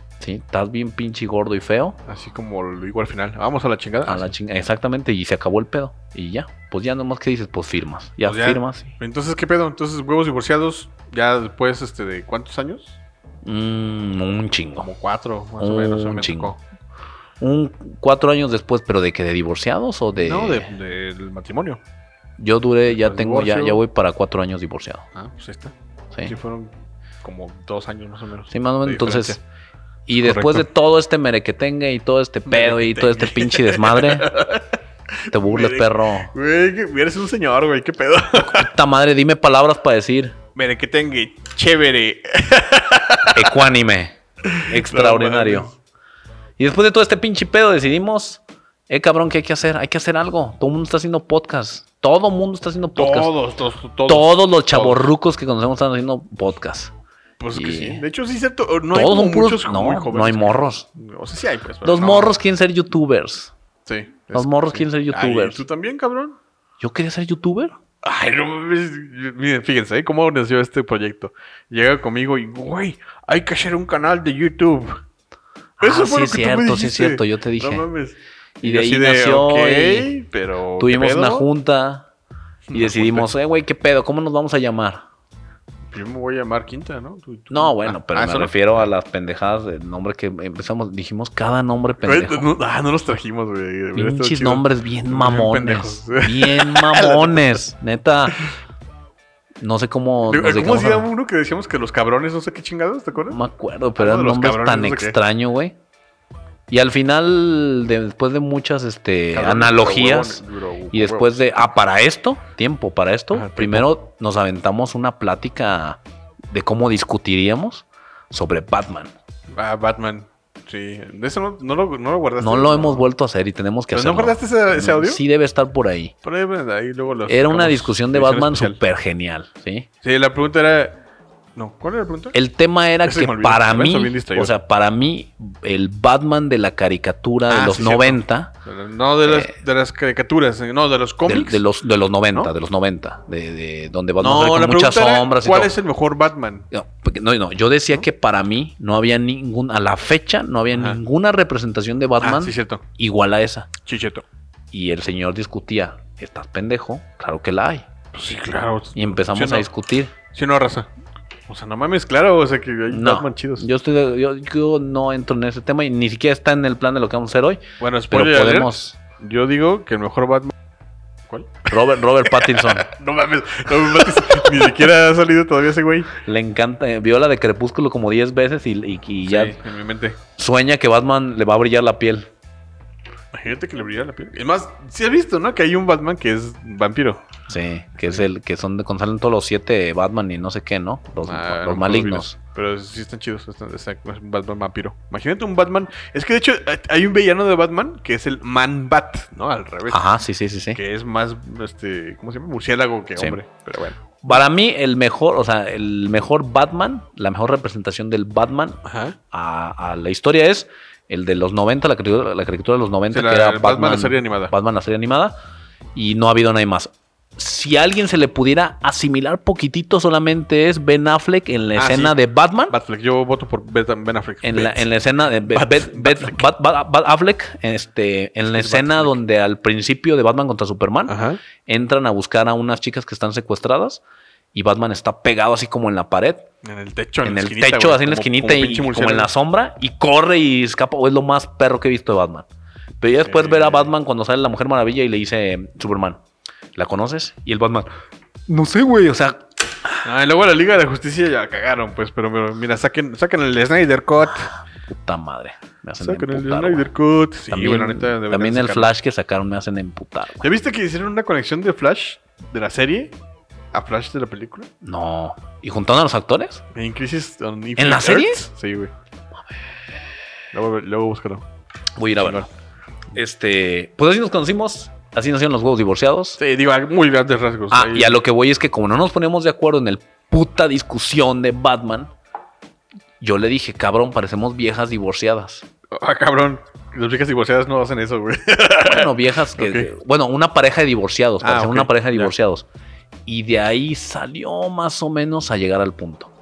Sí, estás bien pinche gordo y feo. Así como lo digo al final. Vamos a la chingada. A la chinga, exactamente, y se acabó el pedo. Y ya, pues ya nomás que dices, pues firmas. Ya Pues ya. firmas. Entonces, ¿qué pedo? Entonces, huevos divorciados, ya después este de cuántos años? Mm, un chingo. Como cuatro, más o Un menos. o me chingo. tocó. Un cuatro años después, pero de que de divorciados o de. No, de- del matrimonio. Yo duré, ya Del tengo, ya, divorcio. ya voy para cuatro años divorciado. Ah, pues ahí está. Sí. Sí, fueron como dos años más o menos. Sí, más o menos. de Entonces, diferencia. y después de Correcto. todo este merequetengue y todo este pedo y todo este pinche desmadre, te burles, Mere- perro. Güey, que- eres un señor, güey, qué pedo. Puta madre, dime palabras para decir Mire, que tenga chévere. ecuánime, extraordinario. Y después de todo este pinche pedo decidimos, eh cabrón, ¿qué hay que hacer? Hay que hacer algo. Todo el mundo está haciendo podcast. Todo el mundo está haciendo podcast. Todos, todos, todos. Todos los chaborrucos que conocemos están haciendo podcast. Pues que Y- sí. De hecho, sí es cierto. No hay Todos como son puros. muchos No, muy no hay jóvenes que- morros. O sea, sí hay, pues. pero Los no. morros quieren ser youtubers. Sí. Los morros quieren ser Ay, youtubers. ¿Tú también, cabrón? ¿Yo quería ser youtuber? Ay, no mames. Miren, fíjense, ¿eh? ¿cómo nació este proyecto? Llega conmigo y, güey, hay que hacer un canal de YouTube. Ah, fue sí, lo es que tú me cierto, sí, dijiste. es cierto, yo te dije. No mames. Y de así ahí nació y ok, pero. tuvimos ¿qué una pedo? junta y Una decidimos, eh, güey, ¿qué pedo? ¿Cómo nos vamos a llamar? Yo me voy a llamar Quinta, ¿no? Tú- tú- No, bueno, pero ah, me eso no- refiero a las pendejadas de nombre que empezamos, dijimos cada nombre Güey, pendejo. no- ah, no los trajimos, güey. Hubiera estado Pinches chido. nombres bien Bien mamones. pendejos. Bien mamones, neta. No sé cómo Digo, nos ¿Cómo dedicamos se a- llama uno que decíamos que los cabrones, no sé qué chingados, ¿te acuerdas? No me acuerdo, pero Uno de era un los nombre cabrones, tan no sé qué. extraño, güey. Y al final, de- después de muchas este, Cabrones, analogías pero huevones, y pero después de, ah, para esto, tiempo, para esto, Ajá, tiempo. primero nos aventamos una plática de cómo discutiríamos sobre Batman. huevones. Ah, Batman. Sí. De eso no, no lo, no lo guardaste. No lo hemos vuelto a hacer y tenemos que ¿Pero ¿No hacerlo. Mm, guardaste ese, ese audio? Sí debe estar por ahí. Por ahí, bueno, ahí luego lo Era una sacamos. discusión de Edición Batman especial. súper genial, ¿sí? Sí, la pregunta era. No, ¿cuál era la pregunta? El tema era Ya se que me olvidó. este para Me mí, siento bien distraído. o sea, para mí, el Batman de la caricatura de Ah, los sí, cierto. 90, No, de las, Eh, de las caricaturas, eh, no, de los del- cómics. de, los, de los 90, ¿No? de los 90, de, de donde Batman sale no, la con muchas pregunta era, sombras y ¿cuál todo. es el mejor Batman? No, porque- no, no, yo decía que para mí no había ningún, a la fecha, no había Ajá. ninguna representación de Batman Ah, sí, cierto. igual a esa. Chicheto. Y el señor discutía, ¿estás pendejo? Claro que la hay. Pues sí, claro. Y empezamos Sí, no. a discutir. Sí, no, raza. O sea, no mames, claro, o sea que hay No, Batman chidos. yo, estoy de- yo, yo no entro en ese tema y ni siquiera está en el plan de lo que vamos a hacer hoy. bueno, Pero spoiler alert, podemos. Yo digo que el mejor Batman. ¿Cuál? Robert, Robert Pattinson. No mames, no me mates. Ni siquiera ha salido todavía ese güey. Le encanta. eh, Vio la de Crepúsculo como 10 veces y, y- y ya Sí, en mi mente. sueña que Batman le va a brillar la piel. Imagínate que le brilla la piel. Es más, sí has visto, ¿no? Que hay un Batman que es vampiro. Sí, que es el que son de cuando salen todos los siete Batman y no sé qué, ¿no? Los, Ah, los no, malignos. Pero sí están chidos. están- están- es un Batman vampiro. Imagínate un Batman. Es que de hecho hay un villano de Batman que es el Man Bat, ¿no? Al revés. Ajá, sí, sí, sí, sí. Que es más, este, ¿cómo se llama? Murciélago que Sí. hombre. Pero bueno. Para mí, el mejor, o sea, el mejor Batman, la mejor representación del Batman Ajá. a, a la historia es el de los 90, la caricatura, la caricatura de los 90, Sí, la- que era el Batman, la serie animada. Batman, la serie animada, y no ha habido nadie más. Si a alguien se le pudiera asimilar poquitito, solamente es Ben Affleck en la Ah, escena sí. de Batman. Batfleck, yo voto por Bet- Ben Affleck. en, la, Bet. en la escena de Bat, Bat- Bat- Bat Affleck, este, en la Es escena Batfleck. donde al principio de Batman contra Superman Ajá. entran a buscar a unas chicas que están secuestradas y Batman está pegado así como en la pared En el techo. en la el esquinita, techo, güey, así en la como- esquinita como y pinche como en murciélago. la sombra y corre y escapa. O es lo más perro que he visto de Batman. Pero ya después Sí. ver a Batman cuando sale la Mujer Maravilla y le dice eh, Superman, ¿la conoces? Y el Batman, no sé, güey, o sea, Ah, y luego la Liga de la Justicia ya cagaron, pues. Pero, pero mira, saquen, saquen el Snyder Cut. puta madre. Ah, Me hacen Saquen el emputar. güey. Snyder Cut. Sí, también bueno, ahorita deberían también el sacarlo. Flash que sacaron me hacen emputar. güey. ¿Ya viste que hicieron una conexión de Flash de la serie a Flash de la película? No. ¿Y juntando a los actores? En Crisis on Infinite la serie? Earths. Sí, güey. Luego, luego búscalo. Voy a ir a verlo. Este, pues así nos conocimos, así nacieron los huevos divorciados. Sí, digo, a muy grandes rasgos. Ah, Ahí- y a lo que voy es que como no nos poníamos de acuerdo en el puta discusión de Batman, yo le dije, cabrón, parecemos viejas divorciadas. Ah, cabrón. Las chicas divorciadas no hacen eso, güey. Bueno, viejas que... Ok. Bueno, una pareja de divorciados, Ah, parecemos ok, una pareja de ya. divorciados. Y de ahí salió más o menos a llegar al punto.